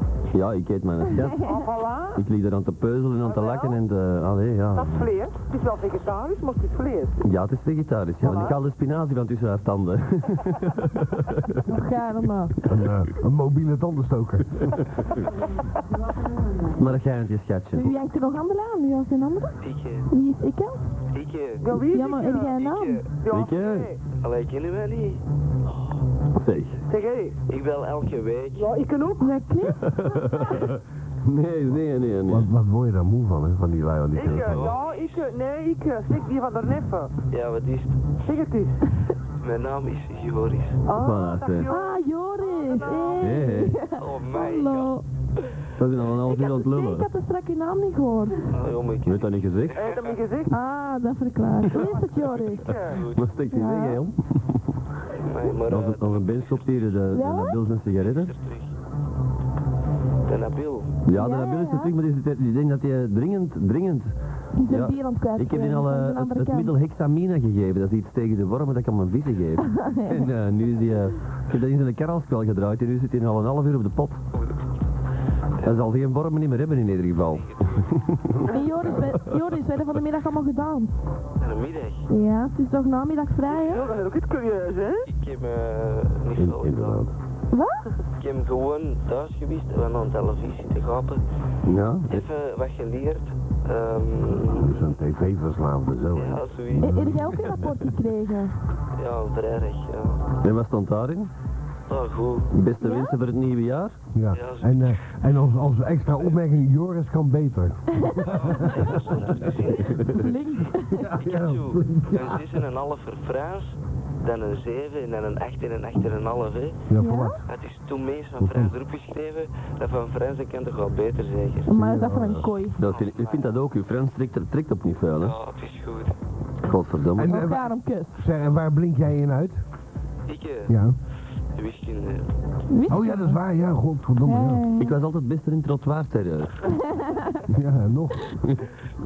Ja, ik eet mijn schat. Oh, voilà. Ik liep er aan te peuzelen en aan te lakken en te... Allee, ja. Dat is vlees. Het is wel vegetarisch, maar het is vlees. Ja, het is vegetarisch. Ja, en ik haal de spinazie van tussen haar tanden. Nog helemaal. Een, eh, een mobiele tandenstoker. maar dat geintje, schatje. Wie hangt er nog aan de laan? Wie was een andere? Ikke, Wie is ik? hè? ikke. Ja, wie is Ja, maar ik, heb eh? jij nou? een naam? Ja, Ik, eh? nee. Allee, kennen wij niet? Zeg. Zeg, hé. Ik bel elke week. Ja, ik kan ook. Lekker. Nee, nee, nee, nee. Wat, wat word je daar moe van, hè? Van die lui aan die Ik, eh, telefoon. ja, ik, eh, nee, ik, eh, slik die van de neffen. Ja, wat is het? Zeg het eens. Mijn naam is Joris. Voilà, Ah, dag, zeg. joh. Ah, Joris. nou. Hé, Hey. hé. Oh, mijn god. Eh, Hallo. We zijn al een half uur aan het Nee, ik lullen. had de strakke naam niet gehoord. Oh, my Je hebt dat niet gezegd? Hij heeft hem niet gezegd. Ah, dat verklaart. Hoe is het, Joris? Wat steekt die weg, hè, jong? god. Maar, Als eh, een- Als een band stopt hier de, de Ja? Nabil zijn sigaretten. de Nabil. Ja, de Ja, Nabil is ja, te terug, maar die, zit- die denkt dat hij dringend, dringend... Die zijn Ja, bier aan het kwijt. Ik heb die al eh, aan de het, andere het kant. middel hexamine gegeven. Dat is iets tegen de wormen dat ik aan mijn vissen geef. en eh, nu is die... eh, ik heb dat in zijn karrelspel gedraaid en nu zit hij al een half uur op de pot. Hij zal geen wormen niet meer hebben in ieder geval. Hey, Joris, wij, Joris, wij hebben van de middag allemaal gedaan. En de middag. Ja, het is toch namiddag vrij, hè? Ja, dat is ook iets curieus, hè? Ik heb eh niet veel gedaan. Wat? Ik heb gewoon thuis geweest en aan televisie te gapen. Ja, Even wat geleerd. Ehm Zo'n tv-verslaafde zo, hè? ja, é zoiets. Heb jij ook een rapport gekregen? Ja, vrij recht, ja. en wat stond daarin? Ja, goed. Beste wensen voor het nieuwe jaar. Ja. En, eh, en als, als extra opmerking, Joris kan beter. Link. Ja, Ik heb zo een 6 en een half voor Frans, dan een 7 en dan een 8 en een 8 en een half. Hè. Ja, voor wat? Het is toen meest van Frans erop geschreven, dat van Frans dat kan toch wel beter zeker. Maar is dat van een kooi? Dat vind ik, ik vind dat ook, uw Frans trekt, er- trekt op niet veel, hè? Ja, het is goed. Godverdomme. En, eh, wa- Elkaar om kus. zeg, en waar blink jij in uit? Ik, eh, Ja. wiskunde. Wist Oh je ja, dat is waar, ja, godverdomme. Ja, Ja, ja, eh, Ik ja. was altijd best in trottoir terreur. ja nog.